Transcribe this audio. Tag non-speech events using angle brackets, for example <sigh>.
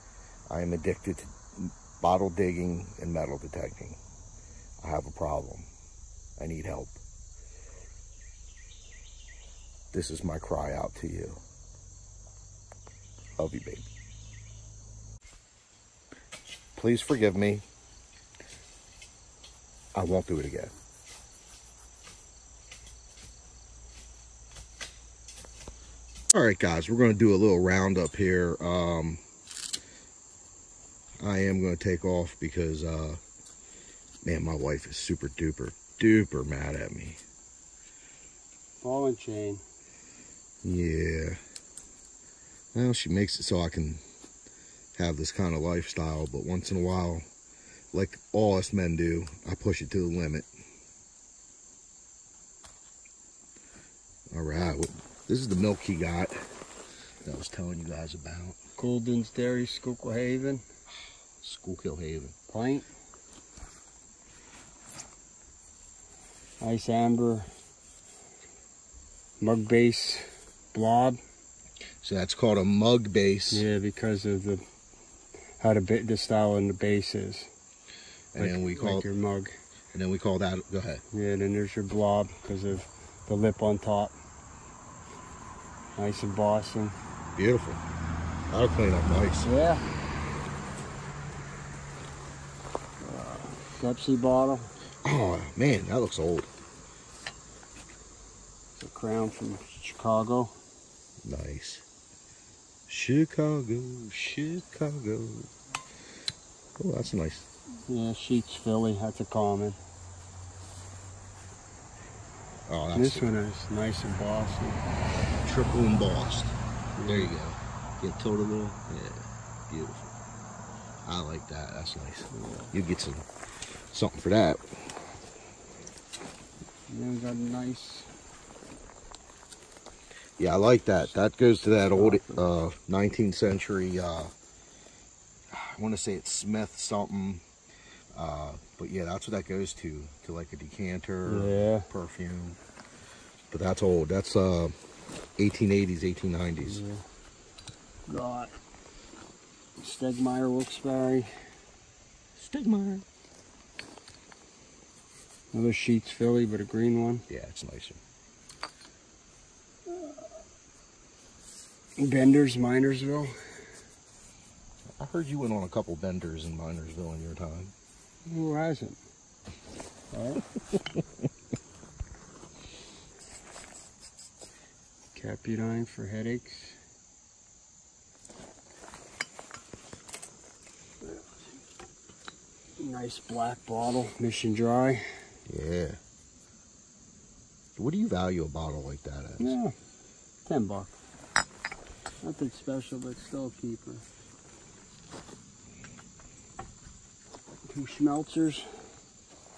I am addicted to bottle digging and metal detecting. I have a problem. I need help. This is my cry out to you. Love you, baby. Please forgive me. I won't do it again. All right, guys, we're going to do a little roundup here. Um, I am going to take off because, uh, man, my wife is super duper, duper mad at me. Ball and chain. Yeah. Well, she makes it so I can have this kind of lifestyle, but once in a while, like all us men do, I push it to the limit. All right, well, this is the milk he got was telling you guys about. Golden's Dairy, Schuylkill Haven. Schuylkill Haven. Pint. Ice amber. Mug base. Blob. So that's called a mug base. Yeah, because of the how the the style and the base is. And like, then we call like your mug. and then we call that go ahead. Yeah, and then there's your blob because of the lip on top. Nice Boston. Beautiful. That'll clean up nice. Yeah. Uh, Pepsi bottle. Oh man, that looks old. It's a crown from Chicago. Nice. Chicago, Chicago. Oh, that's nice. Yeah, Sheets Philly. That's a common. Oh, that's this one is nice and Boston. triple embossed. There you go. Get total little. Yeah, beautiful. I like that. That's nice. You get some something for that. And then we got a nice. Yeah, I like that. That goes to that old uh, 19th century. Uh, I want to say it's Smith something, uh, but yeah, that's what that goes to. To like a decanter, Yeah. perfume. But that's old. That's uh, 1880s, 1890s. Yeah. Got Stegmaier Wilkes-Barre. Stigma. Another Sheets Philly, but a green one. Yeah, it's nicer. Uh, bender's Minersville. I heard you went on a couple benders in Minersville in your time. Who hasn't? Right? <laughs> Capudine for headaches. Nice black bottle, Mission Dry. Yeah. What do you value a bottle like that as? Yeah, ten bucks. Nothing special, but still a keeper. Two schmelzers,